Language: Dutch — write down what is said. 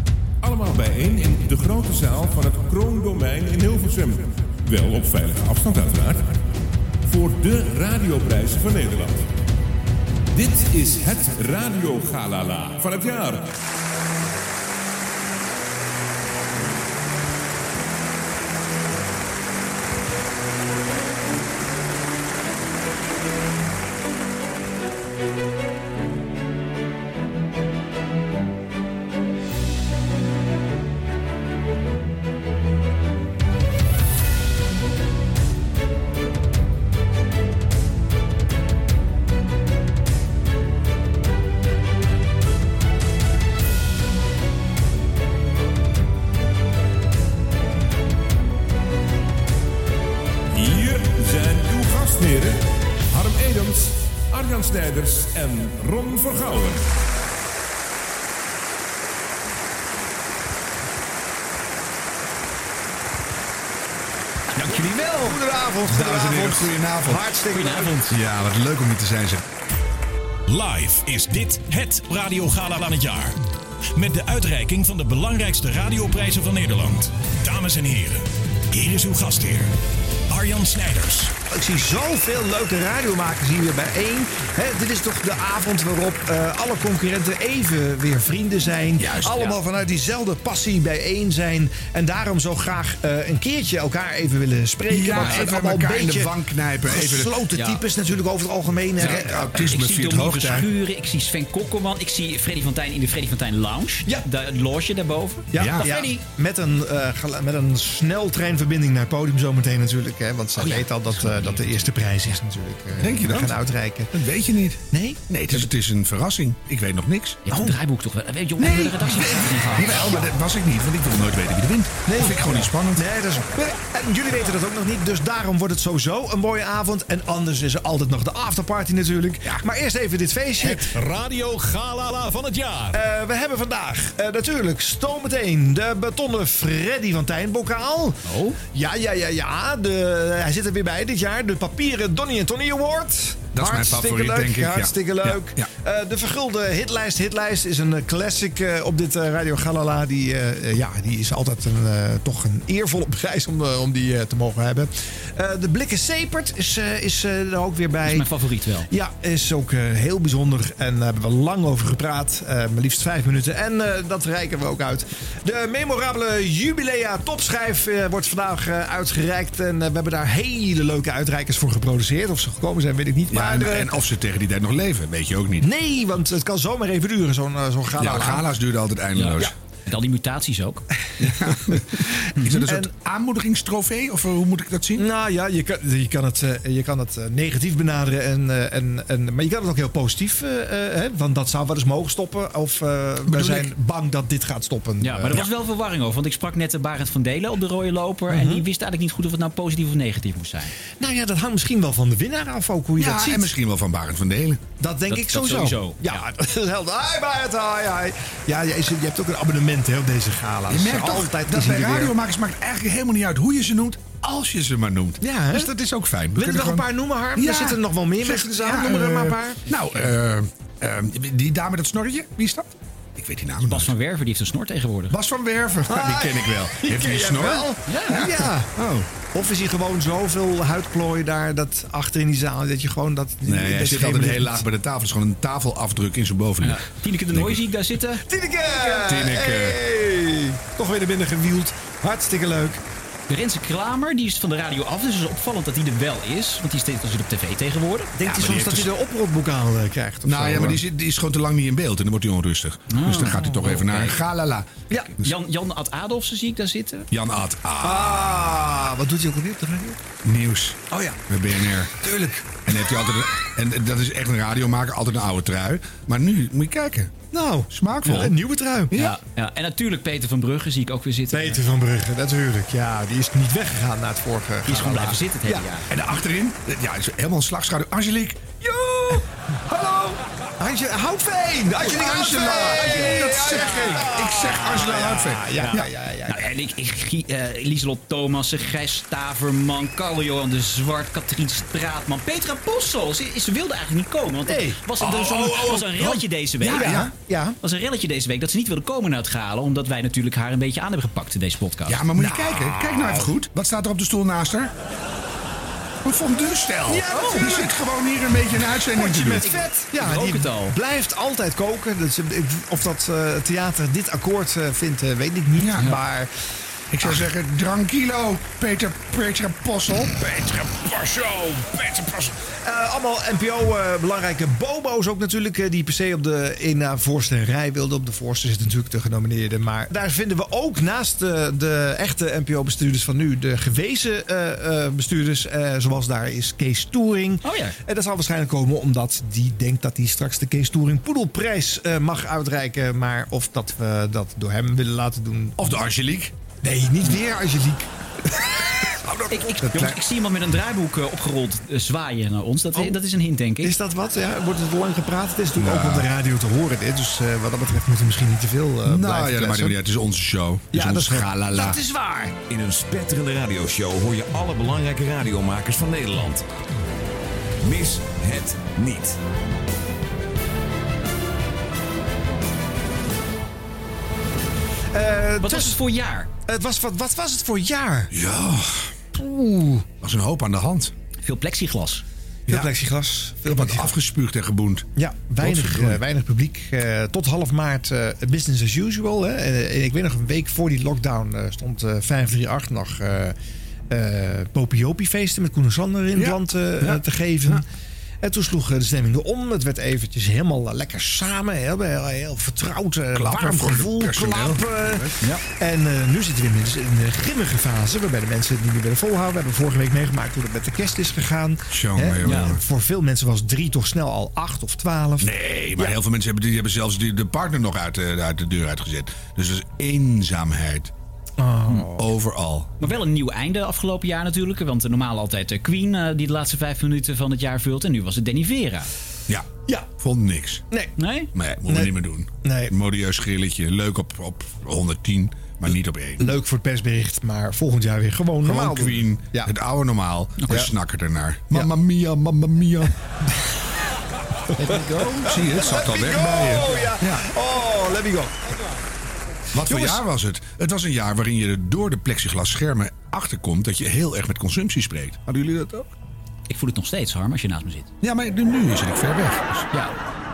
Allemaal bijeen in de grote zaal van het Kroondomein in Hilversum. Wel op veilige afstand uiteraard. Voor de radioprijs van Nederland. Dit is het Radio Galala van het jaar. Hier zijn uw gastheren Harm Edens, Arjan Snijders en Ron Vergouwen. Dank jullie wel. Goedenavond, Dames en heren, goedenavond. goedenavond. Hartstikke leuk. Goedenavond. Ja, wat leuk om hier te zijn, zeg. Live is dit het Radiogala van het jaar. Met de uitreiking van de belangrijkste radioprijzen van Nederland. Dames en heren, hier is uw gastheer, Arjan Eh, Snijders. Ik zie zoveel leuke radiomakers hier weer bijeen. Hè, dit is toch de avond waarop eh, alle concurrenten even weer vrienden zijn. Juist, Allemaal vanuit diezelfde passie bijeen zijn. En daarom zo graag eh, een keertje elkaar even willen spreken. Ja, Want het zijn even allemaal elkaar een in de beetje wang knijpen, even de- Gesloten Ja. types natuurlijk over het algemeen. hè. Ja, autisme Ik zie viert Dominique hoogtijd. Schuren, ik zie Sven Kokkelman, ik zie Freddy van Tijn in de Freddy van Tijn Lounge. Ja. De loge daarboven. Ja, Dag, ja. Freddy. Met, een, eh, gel- met een sneltreinverbinding naar het podium zometeen natuurlijk. Hè? Want ze Oh ja. weet al dat, eh, dat de eerste prijs is natuurlijk. eh, Denk je die we dat? gaan uitreiken. Dat weet je niet. Nee? Nee, het is, het is een verrassing. Ik weet nog niks. Je hebt het draaiboek toch wel. Eh, Weet je, jongen, Oh. Nee, we hebben de redactie gehad. Jawel, maar dat was ik niet, want ik wil nooit weten wie er wint. Nee, dat vind ik gewoon niet spannend. Nee, dat is... En jullie weten dat ook nog niet, dus daarom wordt het sowieso een mooie avond. En anders is er altijd nog de afterparty natuurlijk. Maar eerst even dit feestje. Radio Galala van het jaar. Eh, we hebben vandaag eh, natuurlijk stoommeteen de betonnen Freddy van Tijn bokaal. Oh. Ja, ja, ja, ja. De, hij zit er weer bij dit jaar. De papieren Donnie en Tony Award. Dat is mijn Hartstikke favoriet, leuk, denk ik. ja. Hartstikke Ja, leuk. ja. Eh, de vergulde hitlijst. Hitlijst is een eh, classic eh, op dit eh, Radio Galala. Die, eh, eh, ja, die is altijd een, eh, toch een eervolle prijs om, eh, om die eh, te mogen hebben. Eh, de blikken sepert is, eh, is eh, er ook weer bij. is mijn favoriet wel. Ja, is ook eh, heel bijzonder. En daar hebben we lang over gepraat. Eh, maar liefst vijf minuten. En eh, dat reiken we ook uit. De memorabele Jubilea topschijf eh, wordt vandaag eh, uitgereikt. En eh, we hebben daar hele leuke uitreikers voor geproduceerd. Of ze gekomen zijn, weet ik niet. Ja, Maar, en, eh, en of ze tegen die tijd nog leven, weet je ook niet. nee, want het kan zomaar even duren, zo'n eh, zo'n gala. Ja, gala's duurden altijd eindeloos. Met al die mutaties ook. Is dat een soort aanmoedigingstrofee? Of eh, hoe moet ik dat zien? Mhm. Nou ja, je kan, je kan het, eh, je kan het eh, negatief benaderen. En, eh, en, en, maar je kan het ook heel positief. eh, eh, hè, want dat zou wel eens mogen stoppen. Of eh we Bedoel zijn ik- bang dat dit gaat stoppen. Ja, maar er was wel verwarring over. Want ik sprak net de Barend van Delen op de rode loper. Mhm. En die wist eigenlijk niet goed of het nou positief of negatief moest zijn. Nou ja, dat hangt misschien wel van de winnaar af ook hoe je dat Ja, ziet. en misschien wel van Barend van Delen. Dat denk Dat- ik dat sowieso. sowieso. Ja, dat is helder. Hi Barend, hi, hi. Ja, je, je hebt ook een abonnement hè, op deze gala's. Je merkt toch Altijd dat is hij bij er weer. radiomakers maakt het eigenlijk helemaal niet uit hoe je ze noemt, als je ze maar noemt. Ja, hè? Dus dat is ook fijn. Wil je er nog kunnen een paar noemen, Harm? Er zitten nog wel meer Zeg, mensen in de zaal. ja, Noem er eh, maar een paar. Nou, eh, eh, die dame met dat snorretje, wie is dat? Ik weet die naam niet. Bas van Werven die heeft een snor tegenwoordig. Bas van Werven. die Ah, ken ik wel. Heeft hij een snor? Ja. ja. Oh. Of is hij gewoon zoveel huidplooien daar dat achter in die zaal dat je gewoon dat. dat Nee, hij zit geen altijd blik- heel laag bij de tafel. Het is gewoon een tafelafdruk in zijn Ja. bovenlip. Tineke de Nooi zie ik daar zitten. Tineke! Tineke. Hey! Toch weer naar binnen gewield. Hartstikke leuk. De Renze Kramer, die is van de radio af. Dus het is opvallend dat hij er wel is. Want die is steeds als hij op tv tegenwoordig. Denkt maar hij die soms heeft dat dus- hij de oprotbokaal eh, krijgt? of zo, Nou ja, maar hoor. die, zit- die is gewoon te lang niet in beeld en dan wordt hij onrustig. Ah. dus dan gaat hij toch Oh, even naar een galala. Ja. Jan, Jan Ad Adolfsen zie ik daar zitten. Jan Ad, ah, Ah, wat doet hij ook alweer op de radio? nieuws. Oh ja. Met BNR. Tuurlijk. En, heeft hij altijd een- en dat is echt een radiomaker, altijd een oude trui. Maar nu, moet je kijken. Nou, Smaakvol. Een nieuwe trui. Ja. ja. En natuurlijk Peter van Brugge zie ik ook weer zitten. Peter van Brugge, natuurlijk. Ja, die is niet weggegaan na het vorige. Die is gewoon blijven zitten het hele jaar. En daarachterin, ja, is helemaal een slagschaduw. Angelique. Joe! Hallo! Handje, Houtveen! Angelique Angela. Houtveen! Dat zeg ik. Ik zeg Angela Hartveen. Ah, Ja, ja, ja. ja. Nou, en ik, ik, Gie- eh, Lieselot Thomas, Gijs Staverman, Carl-Johan de Zwart, Katrien Straatman, Petra Possel. Ze, ze wilde eigenlijk niet komen, want Nee. Oh, het was, er was een- was een relletje deze week. Oh, Ja, ja. Ja. was een relletje deze week dat ze niet wilde komen naar het galen, omdat wij natuurlijk haar een beetje aan hebben gepakt in deze podcast. Ja, maar moet je kijken. Kijk nou even goed. Wat staat er op de stoel naast haar? Een fondue-stel. Ja, Oh, die natuurlijk. zit gewoon hier een beetje een uitzending te doen. Met vet. ik rook die het al. blijft altijd koken. Dus, eh, of dat eh, theater dit akkoord eh, vindt, eh, weet ik niet. Ja. Maar Ah. Ik zou zeggen, tranquilo, Peter, Peter Possel. Petra Passo, Petra Passo. eh, allemaal NPO-belangrijke eh, bobo's ook natuurlijk. eh, die per se op de in naar voorste rij wilden. Op de voorste zit natuurlijk de genomineerde. Maar daar vinden we ook naast de, de echte NPO-bestuurders van nu... de gewezen eh, eh, bestuurders. eh, zoals daar is Kees Toering. Oh ja. En dat zal waarschijnlijk komen omdat die denkt dat hij straks de Kees Toering Poedelprijs eh, mag uitreiken. Maar of dat we dat door hem willen laten doen. Of de Angelique. Nee, niet weer Angelique. Nou, ik, ik, klein- jongens, ik zie iemand met een draaiboek eh, opgerold eh, zwaaien naar ons. Dat, dat is een hint, denk ik. Oh. Is dat wat? Ja, wordt het lang gepraat? Het is natuurlijk ook op de radio te horen. Dit, dus eh, wat dat betreft moet hij misschien niet te veel eh blijven Nou ja, dat maakt kletsen. niet uit. Het is onze show. Het is Ja, dat ons is waar. galala. Dat is waar. In een spetterende radioshow hoor je alle belangrijke radiomakers van Nederland. Mis het niet. Eh, Wat was het voor jaar? het was, wat, wat was het voor jaar? Ja. Oeh. Was een hoop aan de hand. Veel plexiglas. Veel plexiglas. Veel Heel wat plexiglas. afgespuugd en geboend. Ja, weinig, Godverdomme. eh, weinig publiek. Eh, tot half maart eh, business as usual. Hè. Eh, en ik weet nog, een week voor die lockdown eh, stond eh 538 nog eh eh, Popiopi-feesten met Koen en Sander in het Ja. land eh, Ja. te geven. En toen sloeg eh, de stemming om. Het werd eventjes helemaal eh, lekker samen. Heel, heel, heel vertrouwd, eh, Klappen warm voor het gevoel, personeel. klappen. En eh, nu zitten we inmiddels in een grimmige fase... waarbij de mensen het niet meer willen volhouden. We hebben vorige week meegemaakt hoe het met de kerst is gegaan. Tjonge, Hè? jonge. En Voor veel mensen was drie toch snel al acht of twaalf. Nee, maar heel veel mensen hebben, die hebben zelfs die- de partner nog uit de, uit de deur uitgezet. Dus dat is eenzaamheid. Oh. Overal. Maar wel een nieuw einde afgelopen jaar natuurlijk. Want eh, normaal altijd eh, Queen eh, die de laatste vijf minuten van het jaar vult. En nu was het Danny Vera. Ja. Ja. Vond niks. Nee. Nee? Nee, moeten we Nee. niet meer doen. Nee. Modieus grilletje. Leuk op, op 110, maar niet op één. Leuk voor het persbericht, maar volgend jaar weer gewoon, normaal. Gewoon doen. Queen, Ja. het oude normaal. We Ja. snakken ernaar. Mamma mia, mamma mia. Let me go. Zie je, het zat al weg bij Oh je. ja. Ja. Oh, let me go. Wat voor Jongens. jaar was het? Het was een jaar waarin je door de plexiglas schermen achterkomt dat je heel erg met consumptie spreekt. Hadden jullie dat ook? Ik voel het nog steeds, Harm, als je naast me zit. Ja, maar nu zit ik ver weg. Dus Ja.